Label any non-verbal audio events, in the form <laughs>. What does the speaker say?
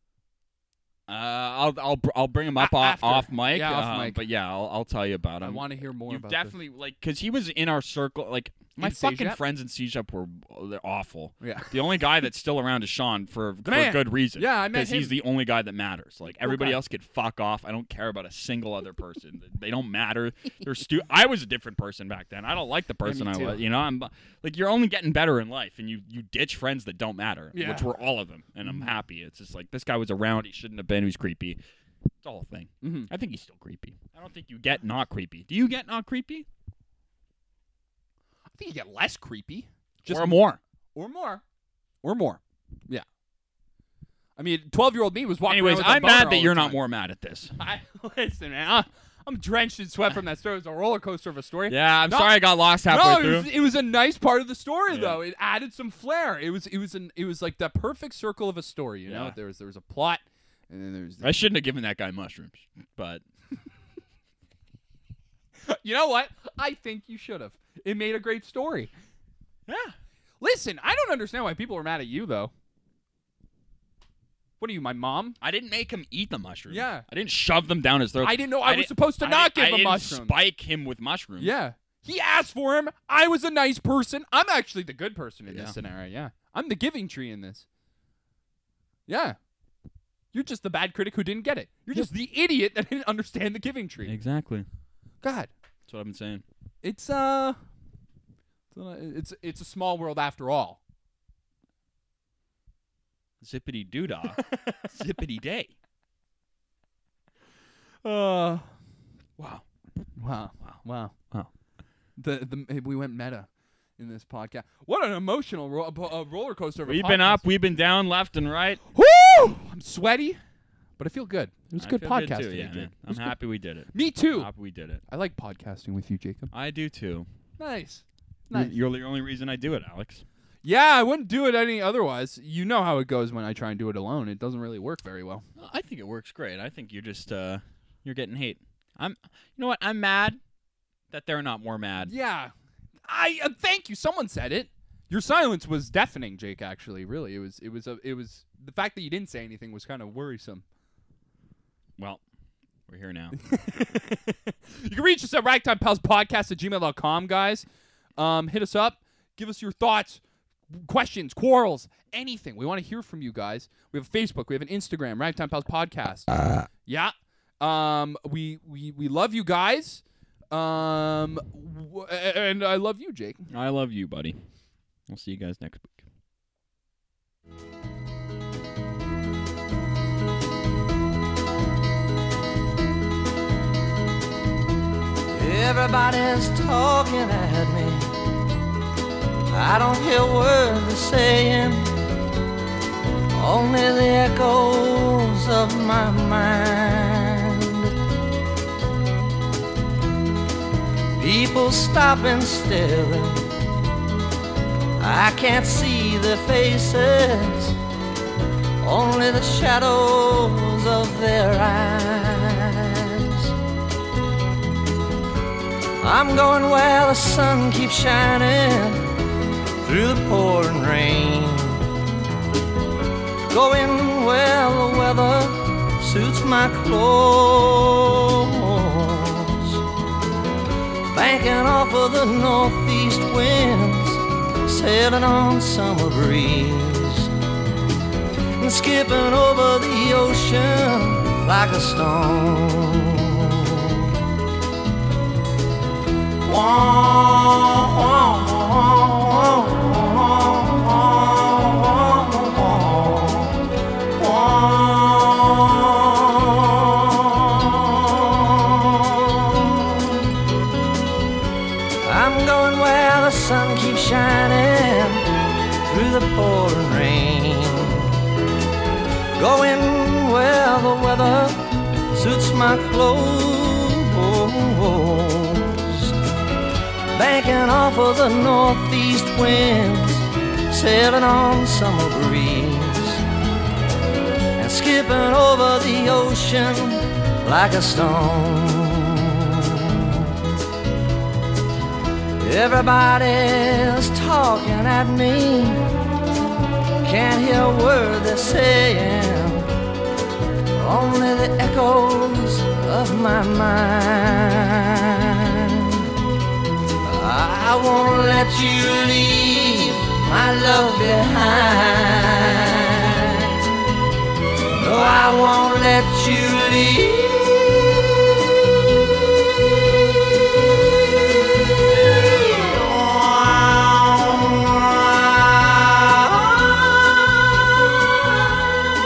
uh, I'll, I'll, br- I'll bring him up A- off, after. off mic. Yeah, off um, mic. But yeah, I'll, I'll tell you about him. I want to hear more Um, you about definitely like because he was in our circle. Like my In fucking Sejep? friends in Sejep were they're awful. this. Yeah. The only guy that's still around is Sean for, for man. good reason. Yeah, I met because he's him. the only guy that matters. Like everybody guy. else could fuck off. I don't care about a single other person. they don't matter. They're stu- I was a different person back then. I don't like the person me I too. was. You know, I'm like you're only getting better in life, and you you ditch friends that don't matter, Yeah. which were all of them. And I'm happy. It's just like this guy was around. He shouldn't have been. He's creepy. It's all a thing. Mhm. I think he's still creepy. I don't think you get not creepy. Do you get not creepy I think you get less creepy. or more? or more. Or more. Yeah. I mean, 12 year old me was walking Anyways, around with a I'm boner mad all that the you're not time. more mad at this. I, <laughs> listen, man. I, I'm drenched in sweat from that story. It was a roller coaster of a story. Yeah, I'm No. sorry I got lost halfway No, it through. was, it was a nice part of the story Yeah. though. It added some flair. It was it was an it was like the perfect circle of a story. You know, Yeah. there was there was a plot, and then there was I shouldn't have given that guy mushrooms, but You know what? I think you should have. It made a great story. yeah, Listen, I don't understand why people are mad at you though. What are you, my mom? I didn't make him eat the mushrooms. Yeah. I didn't shove them down his throat. I didn't know I, was didn't- supposed to I not didn't- give I him didn't mushrooms. Spike him with mushrooms. Yeah. He asked for him. I was a nice person. I'm actually the good person in Yeah. this scenario. Yeah. I'm the giving tree in this. Yeah. You're just the bad critic who didn't get it. You're just the idiot that didn't understand the giving tree. exactly. God, That's what I've been saying. it's uh, it's uh, it's it's a small world after all. zippity doo dah, <laughs> zippity day. Uh, Wow. wow. Wow. Wow. Wow. The, the we went meta in this podcast. What an emotional ro- uh, roller coaster. Of a We've been podcast. up, we've been down, left and right. Woo! I'm sweaty, but I feel good. It was a I good feel podcast. too, today, yeah, dude. man. It I'm was good. happy we did it. Me too. Happy we did it. I like podcasting with you, Jacob. I do too. Nice. You're- Nice. You're the only reason I do it, Alex. yeah, I wouldn't do it any otherwise. You know how it goes when I try and do it alone. It doesn't really work very well. I think it works great. I think you're just uh you're getting hate. I'm you know what? I'm mad that they're not more mad. Yeah. I uh, thank you. Someone said it. Your silence was deafening, Jake. Actually, really, it was. It was. A, it was the fact that you didn't say anything was kind of worrisome. Well, we're here now. <laughs> You can reach us at ragtimepalspodcast at gmail.com, guys. Um, hit us up. Give us your thoughts, questions, quarrels, anything. We want to hear from you guys. We have Facebook. We have an Instagram, Ragtime Pals Podcast. yeah. Um, we, we, we love you guys. Um, w- and I love you, Jake. I love you, buddy. We'll see you guys next week. Everybody's talking at me. I don't hear words they're saying, only the echoes of my mind. People stop and staring. I can't see their faces, only the shadows of their eyes. I'm going where the sun keeps shining through the pouring rain. Going where the weather suits my clothes. Banking off of the northeast winds, sailing on summer breeze. And skipping over the ocean like a stone. I'm going where the sun keeps shining through the pouring rain. Going where the weather suits my clothes banking off of the northeast winds, sailing on summer breeze, and skipping over the ocean like a stone. Everybody's talking at me, can't hear a word they're saying, only the echoes of my mind. I won't let you leave my love behind. No, I won't let you leave.